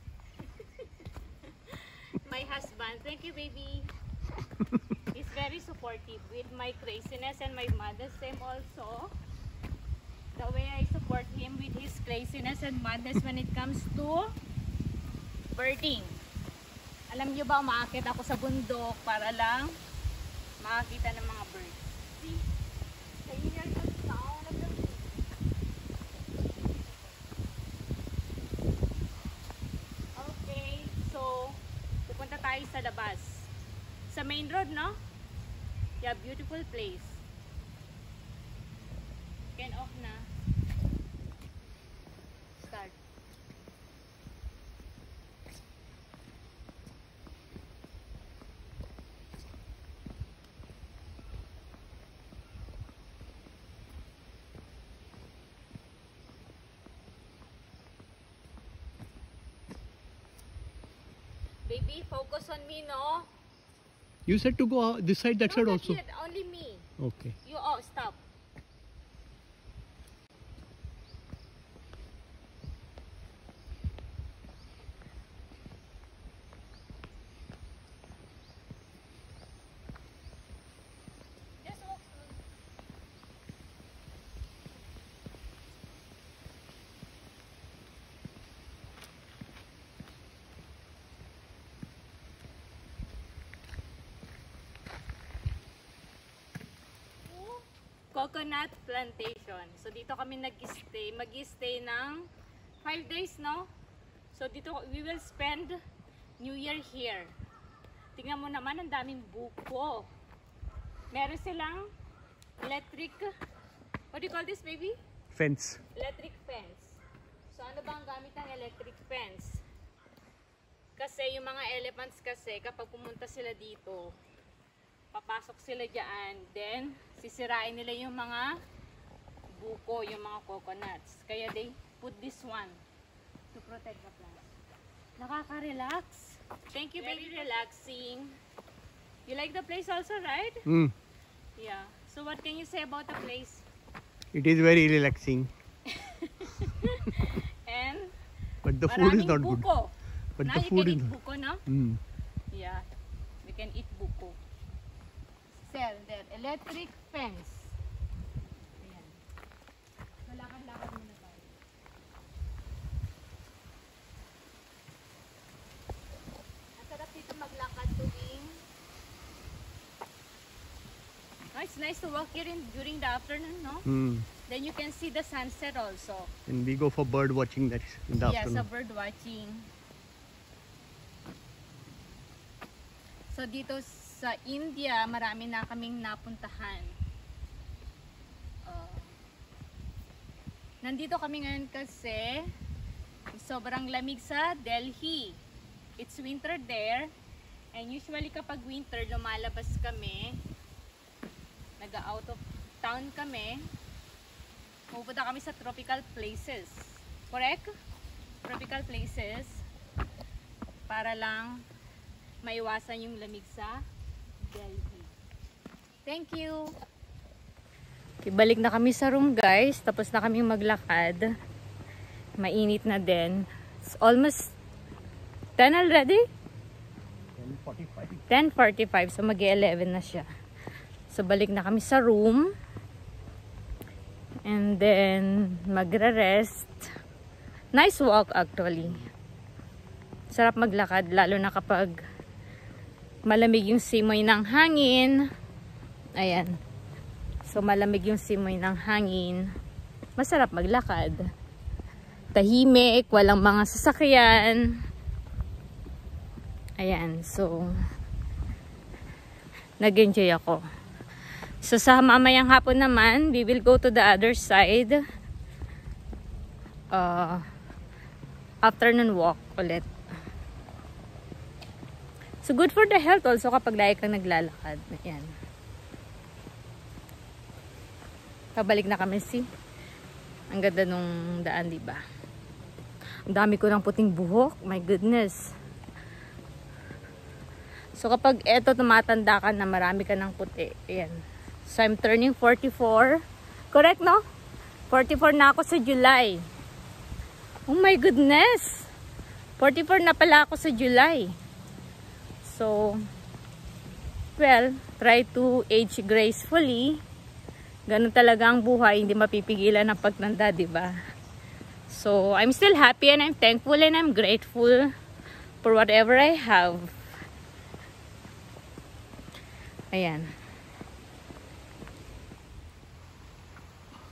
my husband. Thank you, baby. He's very supportive with my craziness and my mother's same also. The way I support him with his craziness and madness when it comes to birding. Alam niyo ba, umaakit ako sa bundok para lang makakita ng mga birds. See? Can you hear the sound of the Okay, so pupunta tayo sa labas. Sa main road, no? Yeah, beautiful place. Can off na. Baby, focus on me, no? You said to go this side, that no, side also. yet, only me. Okay. You, all stop. Coconut Plantation. So dito kami nag-stay. Mag-stay ng 5 days, no? So dito we will spend New Year here. Tingnan mo naman ang daming buko. Meron silang electric What do you call this, baby? Fence. Electric fence. So ano ba ang gamit ng electric fence? Kasi yung mga elephants kasi kapag pumunta sila dito, papasok sila diyan, then sisirain nila yung mga buko, yung mga coconuts. Kaya they put this one to protect the plants. Nakaka-relax. Thank you, Very relaxing. You like the place also, right? Mm. Yeah. So what can you say about the place? It is very relaxing, And but the food is not good. buko. But now the you food can is eat not. buko, no? Mm. Yeah, we can eat electric fence. Ayan. So, lakad-lakad muna tayo. Ang sarap dito maglakad tuwing Oh, it's nice to walk here in, during the afternoon, no? Mm. Then you can see the sunset also. And we go for bird watching that in the Yes, afternoon. bird watching. So dito sa India, marami na kaming napuntahan. Uh, nandito kami ngayon kasi sobrang lamig sa Delhi. It's winter there. And usually kapag winter, lumalabas kami. Nag-out of town kami. Pupunta kami sa tropical places. Correct? Tropical places. Para lang maiwasan yung lamig sa Delhi. Thank you! Okay, balik na kami sa room guys. Tapos na kaming maglakad. Mainit na din. It's almost 10 already? 10.45. So mag-11 na siya. So balik na kami sa room. And then magre-rest. Nice walk actually. Sarap maglakad lalo na kapag malamig yung simoy ng hangin. Ayan. So malamig yung simoy ng hangin. Masarap maglakad. Tahimik, walang mga sasakyan. Ayan, so nag-enjoy ako. So sa mamayang hapon naman, we will go to the other side. Uh, afternoon walk ulit. So good for the health also kapag lagi kang naglalakad. Ayan. Pabalik na kami si. Ang ganda nung daan, di ba? Ang dami ko ng puting buhok. My goodness. So kapag eto tumatanda ka na marami ka ng puti. Ayan. So I'm turning 44. Correct, no? 44 na ako sa July. Oh my goodness! 44 na pala ako sa July. So, well, try to age gracefully. Ganun talaga ang buhay, hindi mapipigilan ng pagtanda, ba? So, I'm still happy and I'm thankful and I'm grateful for whatever I have. Ayan.